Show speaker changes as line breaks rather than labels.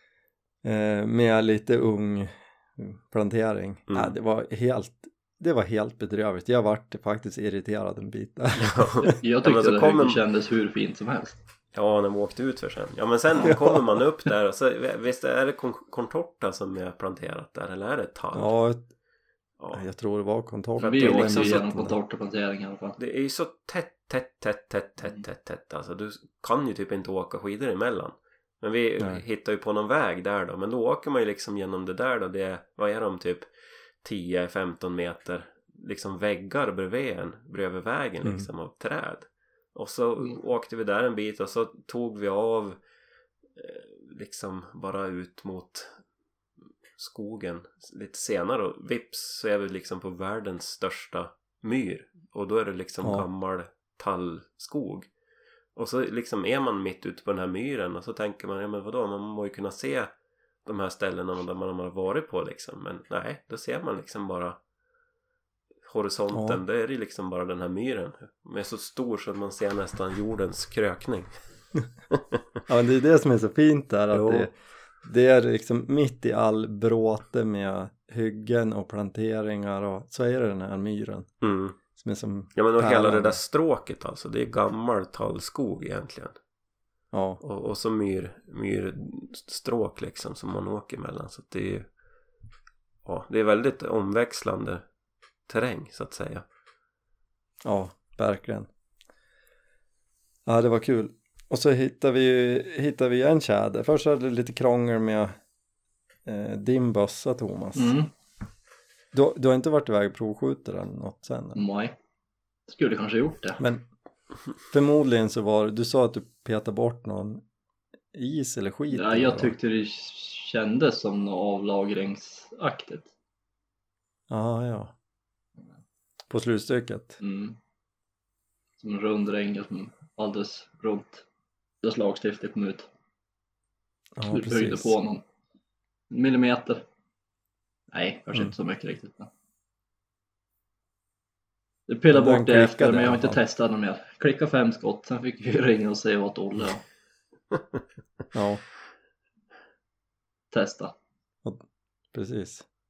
eh, med lite ung plantering.
Mm.
Ja, det var helt det var helt bedrövligt. Jag vart faktiskt irriterad en bit där.
Ja.
Jag
men
tyckte
så
det
kommer-
kommer... kändes hur fint som helst.
ja, när vi åkte ut för sen. Ja, men sen kommer man upp där och så, visst är det kon- contorta som är planterat där? Eller är det tall?
Ja,
Ja.
jag tror det var kontorp.
Men
Vi
det är
åkte
liksom
ju
så
igenom
att-
kontortaplantering i alla fall.
Det är ju så tätt, tätt, tätt, tätt,
Mm.
tätt, tätt, tätt. Alltså du kan ju typ inte åka skidor emellan. Men vi
Nej.
hittar ju på någon väg där då. Men då åker man ju liksom genom det där då. Det är, vad är de typ 10-15 meter liksom väggar bredvid en, bredvid vägen
Mm.
liksom av träd. Och så
Mm.
åkte vi där en bit och så tog vi av eh, liksom bara ut mot skogen lite senare och vips så är vi liksom på världens största myr och då är det liksom
Ja.
gammal tallskog och så liksom är man mitt ute på den här myren och så tänker man ja men vadå man må ju kunna se de här ställena där man har varit på liksom men nej då ser man liksom bara horisonten
Ja.
då är det liksom bara den här myren men så stor så att man ser nästan jordens krökning
Ja, men det är det som är så fint där
Jo.
att det, det är liksom mitt i all bråte med hyggen och planteringar och så är det den här myren
mm.
som är som,
ja men och hela
Pärlan.
det där stråket alltså det är gammal tallskog egentligen
ja,
Och, och så myr, myrstråk liksom som man åker mellan. Så att det är ju, ja, det är väldigt omväxlande terräng så att säga.
Ja, verkligen. Ja, det var kul. Och så hittade vi, ju- hittade vi en tjäder. Först hade det lite krångel med eh, din bössa, Thomas.
Mm.
Du, du har inte varit iväg och provskjutit eller något sen? eller?
Nej. Skulle kanske gjort det.
Men förmodligen så var det, du sa att du petade bort någon is eller skit?
Ja,
eller
jag
vad?
tyckte det kändes som något avlagringsaktigt.
Ja, ja. På slutstycket?
Mm. Som en rund regel som alldeles runt dess lagstiftning kom ut.
Ja,
du böjde
precis.
på någon millimeter. Nej, kanske
Mm.
inte så mycket riktigt. Men... Det pillade
Den
bort det efter
klickade
men jag
i
har
alla
inte
fall.
testat något mer. Klicka fem skott, sen fick vi ringa och säga åt Olle att
Ja,
testa.
precis.